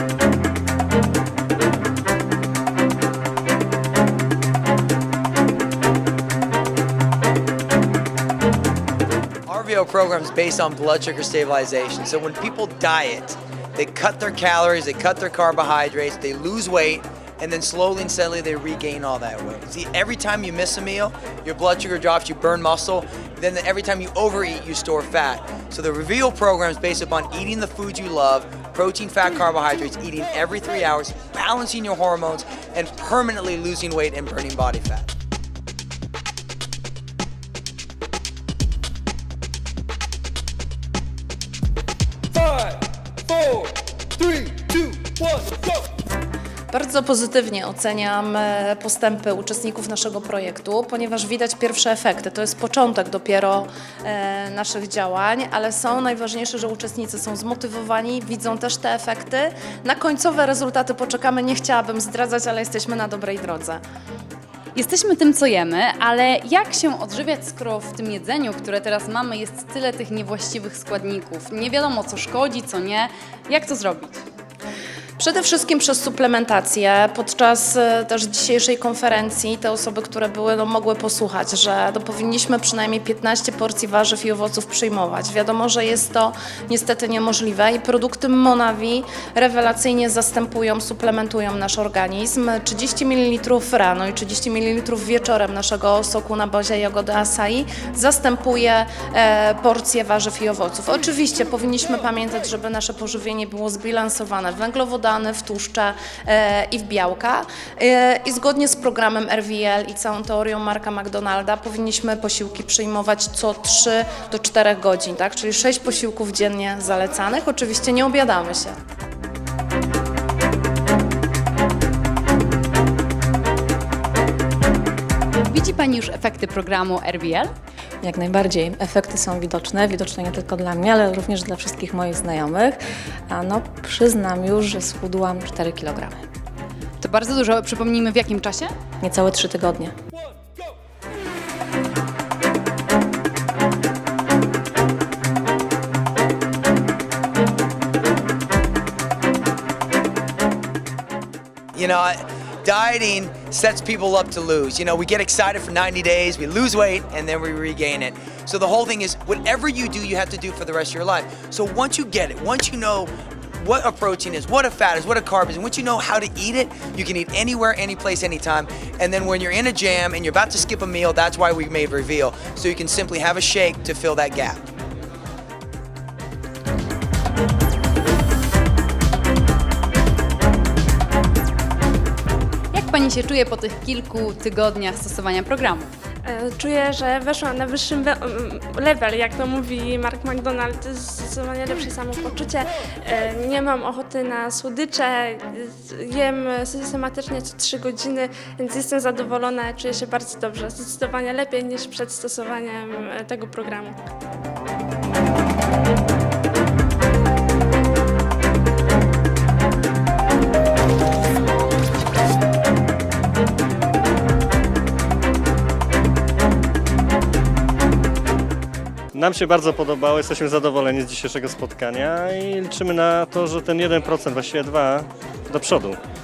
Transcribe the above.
RVO program is based on blood sugar stabilization. So when people diet, they cut their calories, they cut their carbohydrates, they lose weight, and then slowly and steadily they regain all that weight. See, every time you miss a meal, your blood sugar drops, you burn muscle. Then every time you overeat, you store fat. So the Reveal program is based upon eating the foods you love, protein, fat, carbohydrates, eating every three hours, balancing your hormones, and permanently losing weight and burning body fat. Bardzo pozytywnie oceniam e, postępy uczestników naszego projektu, ponieważ widać pierwsze efekty. To jest początek dopiero e, naszych działań, ale są najważniejsze, że uczestnicy są zmotywowani, widzą też te efekty. Na końcowe rezultaty poczekamy, nie chciałabym zdradzać, ale jesteśmy na dobrej drodze. Jesteśmy tym, co jemy, ale jak się odżywiać, skoro w tym jedzeniu, które teraz mamy, jest tyle tych niewłaściwych składników? Nie wiadomo, co szkodzi, co nie. Jak to zrobić? Przede wszystkim przez suplementację. Podczas e, też dzisiejszej konferencji te osoby, które były, no, mogły posłuchać, że no, powinniśmy przynajmniej 15 porcji warzyw i owoców przyjmować. Wiadomo, że jest to niestety niemożliwe i produkty Monavi rewelacyjnie zastępują, suplementują nasz organizm. 30 ml rano i 30 ml wieczorem naszego soku na bazie jagody acai zastępuje e, porcje warzyw i owoców. Oczywiście powinniśmy pamiętać, żeby nasze pożywienie było zbilansowane w węglowodany, w tłuszcze e, i w białka. E, I zgodnie z programem RWL i całą teorią Marka McDonalda powinniśmy posiłki przyjmować co 3 do 4 godzin, tak? czyli 6 posiłków dziennie zalecanych. Oczywiście nie obiadamy się. Widzi Pani już efekty programu RWL? Jak najbardziej. Efekty są widoczne, widoczne nie tylko dla mnie, ale również dla wszystkich moich znajomych. A no, przyznam już, że schudłam 4 kg. To bardzo dużo. Przypomnijmy, w jakim czasie? Niecałe 3 tygodnie. You know, dieting sets people up to lose. You know, we get excited for 90 days, we lose weight, and then we regain it. So the whole thing is whatever you do, you have to do for the rest of your life. So once you get it, once you know what a protein is, what a fat is, what a carb is, and once you know how to eat it, you can eat anywhere, any place, anytime. And then when you're in a jam and you're about to skip a meal, that's why we made Reveal. So you can simply have a shake to fill that gap. Pani się czuje po tych kilku tygodniach stosowania programu? E, Czuję, że weszłam na wyższy level, jak to mówi Mark McDonald. Zdecydowanie lepsze samopoczucie. E, Nie mam ochoty na słodycze. Jem systematycznie co 3 godziny, więc jestem zadowolona. Czuję się bardzo dobrze. Zdecydowanie lepiej niż przed stosowaniem e, tego programu. Nam się bardzo podobało, jesteśmy zadowoleni z dzisiejszego spotkania i liczymy na to, że ten 1%, właściwie 2% do przodu.